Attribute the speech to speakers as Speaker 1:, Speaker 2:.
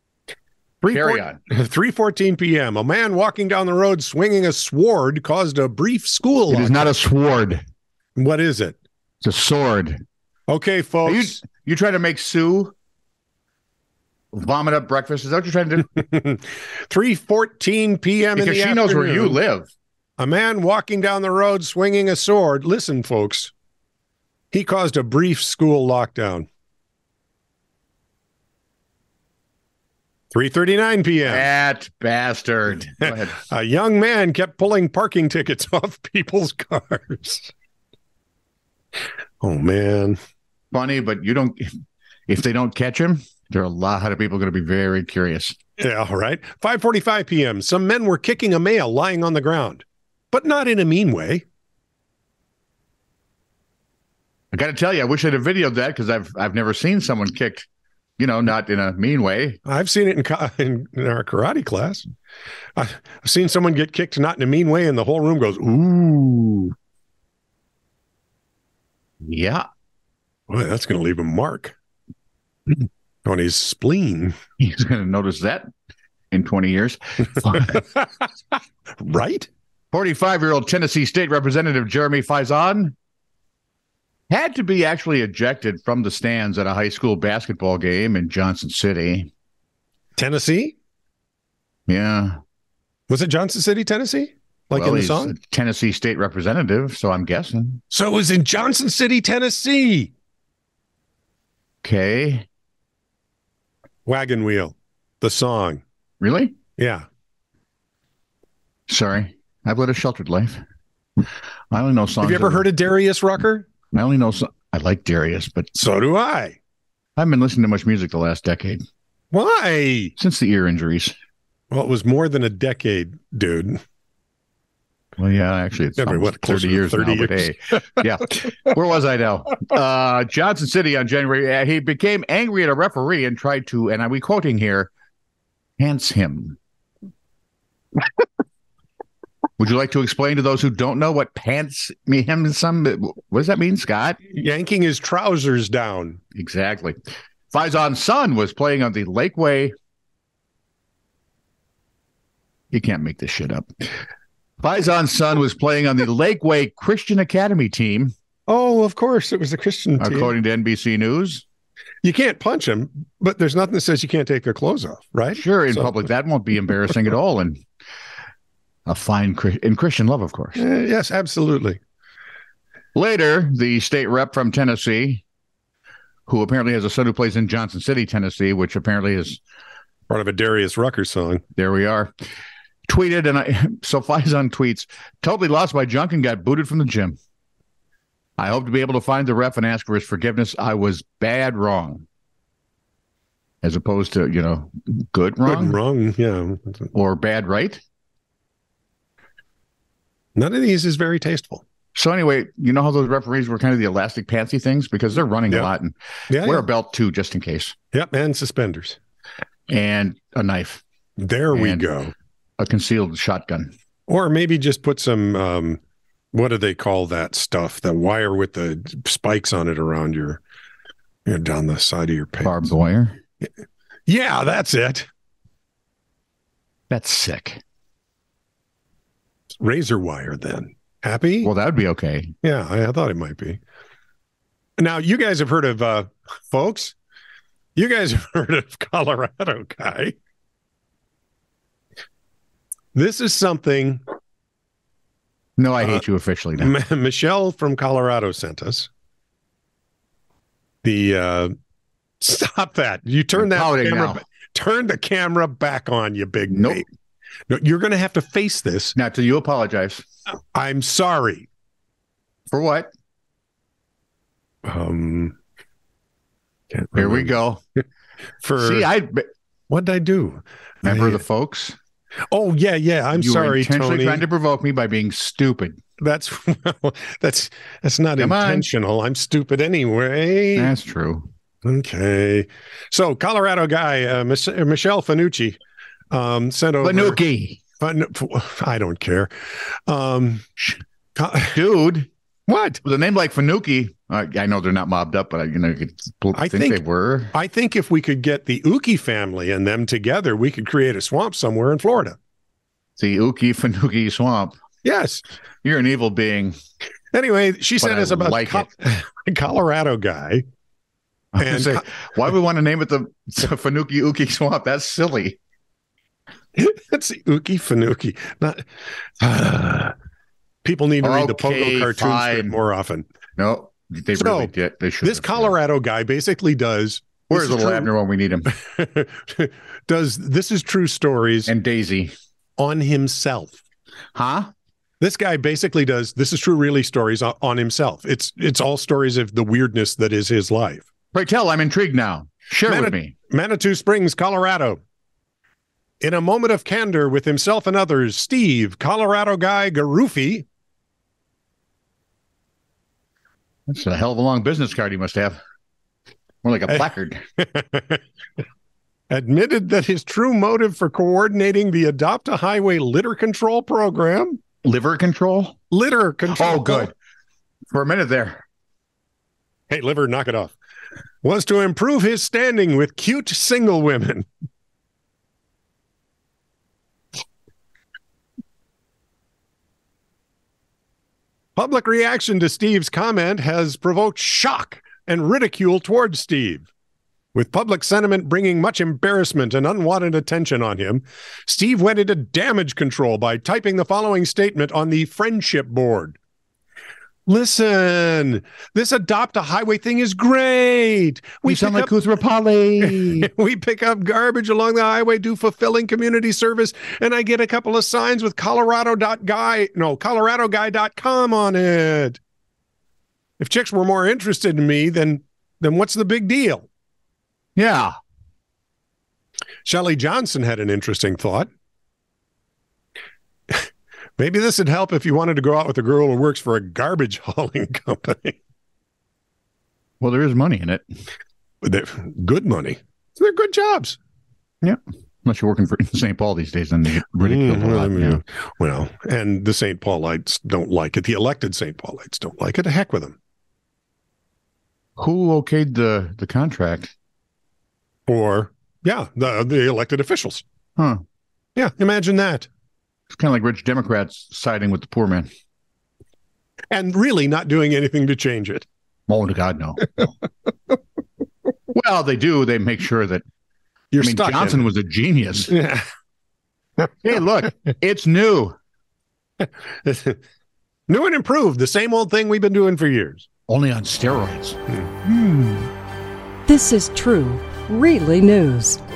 Speaker 1: Carry on.
Speaker 2: 3:14 p.m. A man walking down the road swinging a sword caused a brief school.
Speaker 1: It is
Speaker 2: lockout.
Speaker 1: not a sword.
Speaker 2: what is it?
Speaker 1: It's a sword.
Speaker 2: Okay,
Speaker 1: Are you
Speaker 2: folks.
Speaker 1: you trying to make Sue vomit up breakfast? Is that what you're trying to do?
Speaker 2: 3:14 p.m. in
Speaker 1: because
Speaker 2: the
Speaker 1: she knows where you
Speaker 2: afternoon.
Speaker 1: live.
Speaker 2: A man walking down the road swinging a sword. Listen, folks. He caused a brief school lockdown. 3:39 p.m.
Speaker 1: That bastard. Go ahead.
Speaker 2: A young man kept pulling parking tickets off people's cars. Oh man.
Speaker 1: Funny, but you don't. If they don't catch him, there are a lot of people going to be very curious.
Speaker 2: Yeah, all right. 5:45 p.m. Some men were kicking a male lying on the ground, but not in a mean way.
Speaker 1: I got to tell you, I wish I'd have videoed that because I've I've never seen someone kicked, you know, not in a mean way.
Speaker 2: I've seen it in, ca- in, in our karate class. I- I've seen someone get kicked not in a mean way, and the whole room goes, "Ooh,
Speaker 1: Yeah,
Speaker 2: boy, that's going to leave a mark on his spleen."
Speaker 1: he's going to notice that in 20 years.
Speaker 2: right?
Speaker 1: 45 year old Tennessee State Representative Jeremy Faison had to be actually ejected from the stands at a high school basketball game in Johnson City.
Speaker 2: Tennessee?
Speaker 1: Yeah.
Speaker 2: Was it Johnson City, Tennessee? Like
Speaker 1: Well,
Speaker 2: in the
Speaker 1: he's
Speaker 2: song?
Speaker 1: a Tennessee State Representative, so I'm guessing.
Speaker 2: So it was in Johnson City, Tennessee.
Speaker 1: Okay.
Speaker 2: Wagon wheel, the song.
Speaker 1: Really?
Speaker 2: Yeah.
Speaker 1: Sorry. I've led a sheltered life. I only know songs.
Speaker 2: Have you ever
Speaker 1: that-
Speaker 2: heard of Darius Rucker?
Speaker 1: I only know. So- I like Darius, but
Speaker 2: So do I.
Speaker 1: I haven't been listening to much music the last decade
Speaker 2: Why?
Speaker 1: since the ear injuries.
Speaker 2: Well, it was more than a decade, dude.
Speaker 1: Well, yeah, actually, it's
Speaker 2: I mean,
Speaker 1: almost
Speaker 2: what, closer to
Speaker 1: 30 years
Speaker 2: 30
Speaker 1: now,
Speaker 2: years.
Speaker 1: but hey, yeah. Where was I now? Uh, Johnson City on January, uh, he became angry at a referee and tried to, and I'm quoting here, pants him. Would you like to explain to those who don't know what pants me him some what does that mean, Scott?
Speaker 2: yanking his trousers down.
Speaker 1: Exactly. Faison Sun was playing on the Lakeway. You can't make this shit up. Faison Sun was playing on the Lakeway Christian Academy team,
Speaker 2: Oh, of course, it was a Christian team.
Speaker 1: according to NBC News.
Speaker 2: You can't punch him, but there's nothing that says you can't take their clothes off, right?
Speaker 1: Sure, in
Speaker 2: So-
Speaker 1: public, that won't be embarrassing at all. And a fine Chri- in Christian love, of course.
Speaker 2: Eh, yes, absolutely.
Speaker 1: Later, the state rep from Tennessee, who apparently has a son who plays in Johnson City, Tennessee, which apparently is
Speaker 2: Part of a Darius Rucker song.
Speaker 1: there we are, tweeted and I so Faison tweets, totally lost my junk and got booted from the gym. I hope to be able to find the ref and ask for his forgiveness. I was bad wrong. As opposed to, you know, good
Speaker 2: Good
Speaker 1: wrong
Speaker 2: and wrong. Yeah.
Speaker 1: or bad right.
Speaker 2: None of these is very tasteful.
Speaker 1: So anyway, you know how those referees were kind of the elastic pantsy things because they're running a
Speaker 2: Yeah.
Speaker 1: lot and
Speaker 2: Yeah.
Speaker 1: wear a
Speaker 2: yeah.
Speaker 1: belt too, just in case.
Speaker 2: Yep. And suspenders.
Speaker 1: And a knife,
Speaker 2: There we
Speaker 1: And-
Speaker 2: go.
Speaker 1: a concealed shotgun.
Speaker 2: Or maybe just put some, um, what do they call that stuff? The wire with the spikes on it around your, you know, down the side of your pants.
Speaker 1: Barbed wire.
Speaker 2: Yeah, that's it.
Speaker 1: That's sick.
Speaker 2: Razor wire then. Happy?
Speaker 1: Well, that would be okay.
Speaker 2: Yeah, I, I thought it might be. Now, you guys have heard of, uh, folks, you guys have heard of Colorado Guy. This is something
Speaker 1: No, I hate you officially now.
Speaker 2: Uh, M- Michelle from Colorado sent us. The uh, stop that! You turn that
Speaker 1: pouting
Speaker 2: camera,
Speaker 1: now.
Speaker 2: ba- turn the camera back on, you big
Speaker 1: Nope.
Speaker 2: babe. No, you're going to have to face this.
Speaker 1: Now, till you apologize
Speaker 2: I'm sorry.
Speaker 1: for what?
Speaker 2: Um, can't
Speaker 1: Here we
Speaker 2: remember.
Speaker 1: go.
Speaker 2: For
Speaker 1: See, I
Speaker 2: what did I do?
Speaker 1: remember
Speaker 2: I-
Speaker 1: the folks.
Speaker 2: Oh yeah, yeah. I'm
Speaker 1: you Were
Speaker 2: sorry,
Speaker 1: intentionally
Speaker 2: Tony.
Speaker 1: trying to provoke me by being stupid.
Speaker 2: That's well, that's that's not
Speaker 1: Come on.
Speaker 2: intentional. I'm stupid anyway.
Speaker 1: That's true.
Speaker 2: Okay. So, Colorado guy, uh, Mich- uh, Michelle Fanucci, um, sent over.
Speaker 1: Banuki,
Speaker 2: Fanu- I don't care. Um, Co-
Speaker 1: dude,
Speaker 2: what?
Speaker 1: with a name like Fanuki, I, I know they're not mobbed up, but I, you know, you could pl-
Speaker 2: I
Speaker 1: think,
Speaker 2: think-
Speaker 1: they were.
Speaker 2: I think if we could get the Uki family and them together, we could create a swamp somewhere in Florida.
Speaker 1: The Uki Fanuki Swamp.
Speaker 2: Yes.
Speaker 1: You're an evil being.
Speaker 2: Anyway, she
Speaker 1: But
Speaker 2: sent
Speaker 1: I
Speaker 2: us about
Speaker 1: like
Speaker 2: Col- Colorado guy.
Speaker 1: I was
Speaker 2: And
Speaker 1: gonna say, why we want to name it the, the Fanuki Uki Swamp? That's silly.
Speaker 2: That's the Uki Fanuki. Not people need to read the Pogo
Speaker 1: Okay,
Speaker 2: cartoon strip
Speaker 1: fine.
Speaker 2: more often.
Speaker 1: No, they
Speaker 2: So,
Speaker 1: really did. They should.
Speaker 2: This Colorado guy basically does
Speaker 1: Where's
Speaker 2: this is
Speaker 1: little
Speaker 2: true-
Speaker 1: Abner when we need him?
Speaker 2: does this is true stories
Speaker 1: And Daisy,
Speaker 2: on himself.
Speaker 1: huh?
Speaker 2: This guy basically does this is true really stories on, on himself. It's it's all stories of the weirdness that is his life.
Speaker 1: Pray tell, I'm intrigued now. Share
Speaker 2: Man,
Speaker 1: with
Speaker 2: it-
Speaker 1: me.
Speaker 2: Manitou Springs, Colorado. In a moment of candor with himself and others, Steve, Colorado guy Garufi,
Speaker 1: That's a hell of a long business card you must have. More like a
Speaker 2: Hey.
Speaker 1: placard.
Speaker 2: admitted that his true motive for coordinating the Adopt a Highway litter control program,
Speaker 1: Liver control?
Speaker 2: litter
Speaker 1: Oh,
Speaker 2: control.
Speaker 1: good. For a minute there.
Speaker 2: hey liver knock it off was to improve his standing with cute single women public reaction to steve's comment has provoked shock and ridicule towards steve with public sentiment bringing much embarrassment and unwanted attention on him, Steve went into damage control by typing the following statement on the friendship board. Listen, this adopt a highway thing is great. We
Speaker 1: We
Speaker 2: pick,
Speaker 1: sound like
Speaker 2: up,
Speaker 1: Kuthra Polly.
Speaker 2: we pick up garbage along the highway, do fulfilling community service, and I get a couple of signs with Colorado.guy, no, ColoradoGuy.com on it. If chicks were more interested in me, then then what's the big deal?
Speaker 1: yeah.
Speaker 2: Shelley Johnson had an interesting thought. Maybe this would help if you wanted to go out with a girl who works for a garbage hauling company.
Speaker 1: Well, there is money in it.
Speaker 2: But they're good money. They're good jobs.
Speaker 1: Yep. Unless you're working for St. Paul these days, then they ridicule
Speaker 2: Mm,
Speaker 1: a
Speaker 2: well,
Speaker 1: lot.
Speaker 2: I mean,
Speaker 1: yeah.
Speaker 2: well, and the St. Paulites don't like it. The elected St. Paulites don't like it. To heck with them.
Speaker 1: Who okayed the the contract?
Speaker 2: Or, yeah, the, the elected officials.
Speaker 1: Huh.
Speaker 2: Yeah, imagine that.
Speaker 1: It's kind of like rich Democrats siding with the poor man.
Speaker 2: And really not doing anything to change it.
Speaker 1: Oh, to God, no. well, they do. They make sure that.
Speaker 2: You're
Speaker 1: I mean,
Speaker 2: stuck. in
Speaker 1: Johnson
Speaker 2: it.
Speaker 1: was a genius.
Speaker 2: Yeah.
Speaker 1: hey, look, it's new.
Speaker 2: New and improved, the same old thing we've been doing for years.
Speaker 1: Only on steroids.
Speaker 3: This is true, really news.